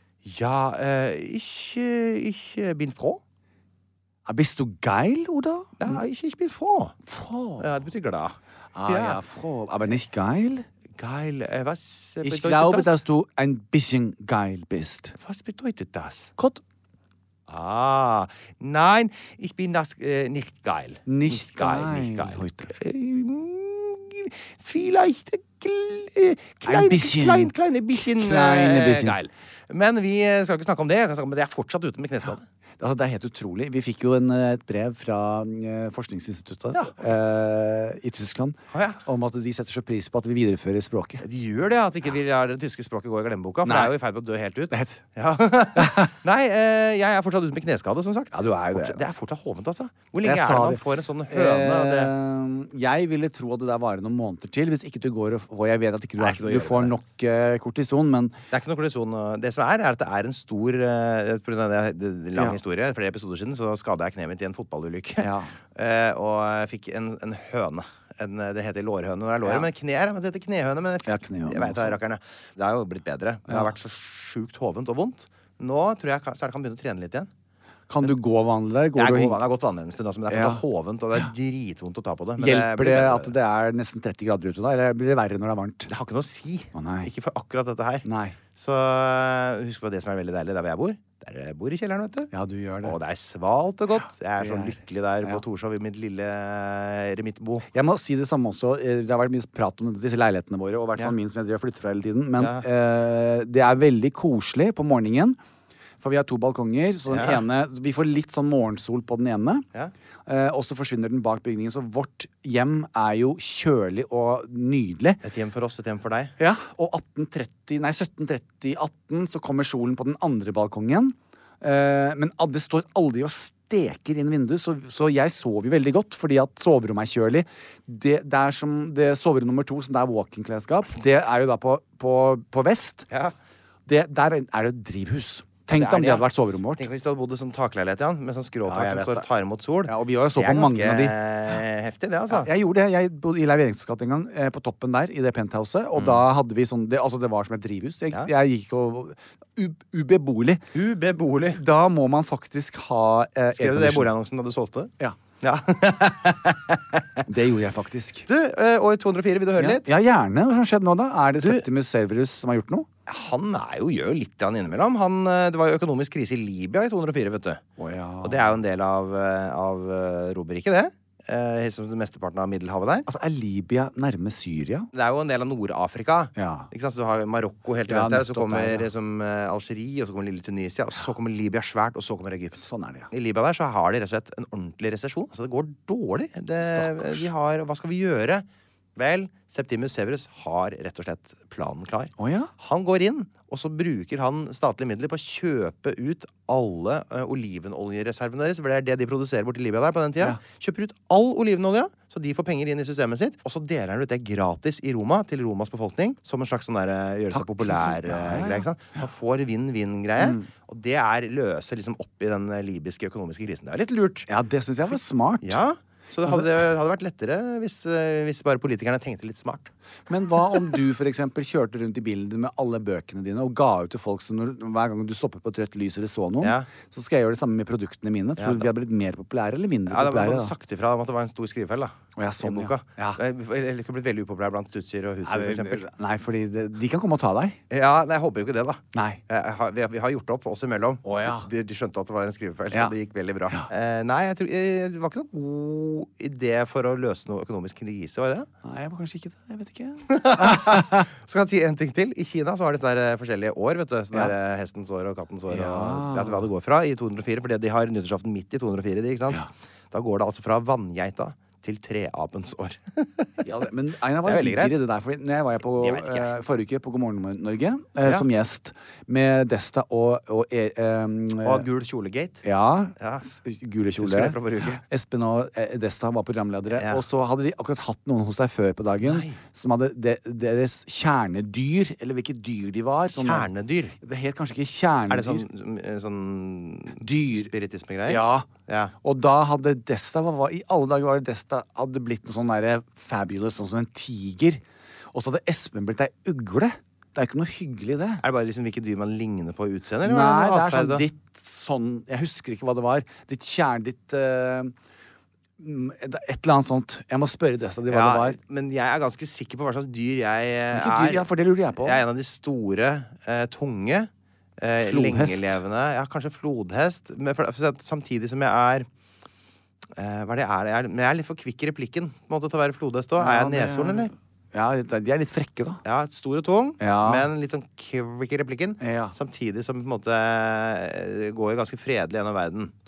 Ja, eh, ich, eh, ich eh, bin froh. Ah, Bist du geil, oder? Ja, ich, ich bin froh. Froh. Ja, det betyr glad. Mm. Ah, ja. froh. Aber nicht geil? Geil. Eh, was eh, Ich bedeutet glaube, das? dass du ein bisschen geil bist. Was bedeutet das? Gott. Ah, nein, ich bin das äh, nicht geil. Nicht geil nicht geil. heute. Ähm, vielleicht äh, gl- äh, klein, Ein bisschen. klein, kleine bisschen, Kleine äh, bisschen. geil. Men vi eh, skal ikke snakke om det. Jeg kan snakke om det. Jeg er fortsatt ute med kneskade. Altså, det er helt utrolig. Vi fikk jo en, eh, et brev fra eh, forskningsinstituttet eh, i Tyskland Å, ja. om at de setter så pris på at vi viderefører språket. De gjør det, at ikke vi lar det tyske språket gå i glemmeboka. For Nei. det er jo i ferd med å dø helt ut. Ja. Nei, eh, jeg er fortsatt ute med kneskade, som sagt. Ja, du er jo det. Fortsatt, det er fortsatt hovent, altså. Hvor lenge Jeg er det sa man det. får en sånn høne? og det... Eh, jeg ville tro at det der varer noen måneder til. Hvis ikke du går og får Jeg vet at ikke du, Nei, er, ikke noe å du gjøre får med det. nok eh, kortison, men Det er ikke noe kollisjon. og Det som er, er at det er en stor eh, På grunn av det- det- det lang Ja. historie, flere episoder siden, så skada jeg kneet mitt i en fotballulykke. Ja. Eh, og jeg fikk en, en høne. En, eh, det heter lårhøne når det er låret, Ja. men knær men det heter knehøne. Men jeg, Ja, knehøne jeg vet, det, også. rakkerne. det har jo blitt bedre. Det har vært så sjukt hovent og vondt. Nå tror jeg kan- snart kan begynne å trene litt igjen. kan du gå vanlig der? Jeg Går er du og god, hin- jeg har gått vanlig en stund, altså, men det er Ja. fortsatt hovent, og det er dritvondt å ta på det. Men Hjelper blir det bedre. at det er nesten 30 grader ute da, eller blir det verre når det er varmt? Det har ikke noe å si. Å, nei. Ikke for akkurat dette her. Nei. Så øh, husk på det som er veldig deilig der hvor jeg bor. Der jeg bor i kjelleren, vet du. Ja, du gjør det. Og det er svalt og godt. Jeg er det så er- lykkelig der ja. på Torshov i mitt lille eh, eremittbo. Jeg må si det samme også. eh, Det har vært mye prat om disse leilighetene våre, og i hvert fall min som jeg driver og flytter fra hele tiden. Men Ja. eh, det er veldig koselig på morgenen. For vi har to balkonger, så den Ja. ene, vi får litt sånn morgensol på den ene. Ja. eh, og så forsvinner den bak bygningen. Så vårt hjem er jo kjølig og nydelig. Et hjem for oss, et hjem for deg. Ja, og 18.30, nei 17.30-18 så kommer solen på den andre balkongen. Eh, men al- det står aldri og steker inn vinduet, så, så jeg sover jo veldig godt. Fordi at soverommet er kjølig. Det, det er som det soverom nummer to, som det er walk-in-klesskap, det er jo da på, på, på vest. Ja. Det, der er det drivhus. Tenk Det er deg om det, det ja. hadde vært soverommet vårt. Tenk hvis det hadde bodd i sånn takleilighet igjen, med sånn skråtak Ja, jeg som vet står og det. tar imot sol. Ja, og vi har jo så det er på mange av de. ganske heftig, det, altså. Jeg gjorde det. Jeg bodde i Leiv Eriksens gate en gang, eh, på toppen der, i det penthouset. Og da hadde vi sånn det, Altså, det var som et drivhus. Jeg, Mm. Ja. jeg gikk og u- Ubeboelig. Ubeboelig. Da må man faktisk ha eh, Skrev du det i aircondition. boligannonsen da du solgte det? Ja, Ja. det gjorde jeg faktisk. Du, øh, år 204, vil du høre Ja, litt? ja, gjerne. Hva har skjedd nå, da? Er det Septimus Serverus som har gjort noe? Han er jo, gjør jo litt grann innimellom. Han, øh, det var jo økonomisk krise i Libya i 204, vet du. Og det er jo en del av, eh, av eh, Romerriket, det. Eh, helt som mesteparten av Middelhavet der. Altså, er Libya nærme Syria? Det er jo en del av Nord-Afrika. Ja. Ikke sant? Så du har Marokko helt til Ja, venstre, og så nettopp kommer der, ja. liksom, eh, Algerie, og så kommer lille Tunisia, og så kommer Libya svært, og så kommer Egypt. Sånn er det, ja. I Libya der så har de rett og slett en ordentlig resesjon. Altså, det går dårlig. Det, Stakkars. de har, hva skal vi gjøre? Vel, Septimus Severus har rett og slett planen klar. Å ja? Han går inn, og så bruker han statlige midler på å kjøpe ut alle eh, olivenoljereservene deres. For det er det de produserer borti Libya der på den tida. Kjøper ut all olivenolja, så de får penger inn i systemet sitt. Og så deler han ut det gratis i Roma til Romas befolkning, som en slags sånn der, eh, gjøre Takk, seg populær-greie. så- ja, ja, Mm. ja. Han får vinn-vinn-greie. Og det er løse liksom opp i den eh, libyske økonomiske krisen. Det er litt lurt. Ja, det syns jeg var smart. Ja. Så det hadde, det hadde vært lettere hvis, eh, hvis bare politikerne tenkte litt smart. Men hva om du for eksempel kjørte rundt i bilen din med alle bøkene dine og ga ut til folk som når, hver gang du stoppet på et rødt lys eller så noen, Ja. så skal jeg gjøre det samme med produktene mine? Tror du de hadde blitt mer populære eller mindre Ja, det var populære? sagt ifra om at det var en stor skrivefeil, da. Å, ja, sånn, i boka. ja. Ja. Jeg, jeg, jeg kan bli veldig upopulær blant tutsier og Nei, husier, for det, eksempel. nei fordi det, de kan komme og ta deg. Ja, nei, jeg håper jo ikke det, da. Nei. Jeg har, vi, har- vi har gjort det opp oss imellom. Å, ja. de, de skjønte at det var en skrivefeil, Ja. og det gikk veldig bra. Eh, nei, jeg tror, eh, det var ikke noen god idé for å løse noe økonomisk krise, var det? Nei, jeg var kanskje ikke det. Jeg vet ikke. Så kan jeg si en ting til. I Kina så har de sånne der, eh, forskjellige år. vet du Sånne Ja. der, eh, Hestens år og kattens år. Og, vet du hva det går fra i 204? Fordi de har nyttårsaften midt i 204. De, ikke sant? Da går det altså fra vanngeita til treapens år. Ja, det- men Einar Det var er veldig videre i greit. det der. Fordi når jeg var på Det vet ikke jeg. eh, forrige uke på God morgen Norge eh, som gjest med Desta og, og eh, eh, og gul kjolegate. Ja. Ja. s- Gule Husker kjole. det fra forrige uke. Espen og eh, Desta var programledere. Ja. Og så hadde de akkurat hatt noen hos seg før på dagen som hadde de, deres kjernedyr, eller hvilket dyr de var. sånn- Kjernedyr. Det het kanskje ikke Er det kjernedyr. sånn, eh, sånn Dyr. spiritisme-greier? Ja. Ja. Og da hadde Desta hva var, I alle dager var det Desta hadde blitt en sånn derre fabulous, sånn som en tiger. Og så hadde Espen blitt ei ugle. Det er ikke noe hyggelig, det. Er det bare liksom hvilke dyr man ligner på i utseendet? eller Nei, det noe er atferd, sånn da? ditt sånn Jeg husker ikke hva det var. Ditt kjerne, ditt eh, mm, Et eller annet sånt. Jeg må spørre Desta de hva det ja, var. men jeg er ganske sikker på hva slags dyr jeg eh, Hvilket dyr? er. Ja, for det lurer jeg på. Jeg er en av de store, eh, tunge, eh, Flodhest. lengelevende Ja, kanskje flodhest. Men for, for, samtidig som jeg er eh, Hva er det jeg er? Jeg er, men jeg er litt for kvikk i replikken på en måte, til å være flodhest òg. er jeg det- neshorn, eller? Ja, de er litt frekke, da. Ja, stor og tung, Ja. men litt sånn kvikk i replikken. Ja. Samtidig som på en måte eh, går ganske fredelig gjennom verden.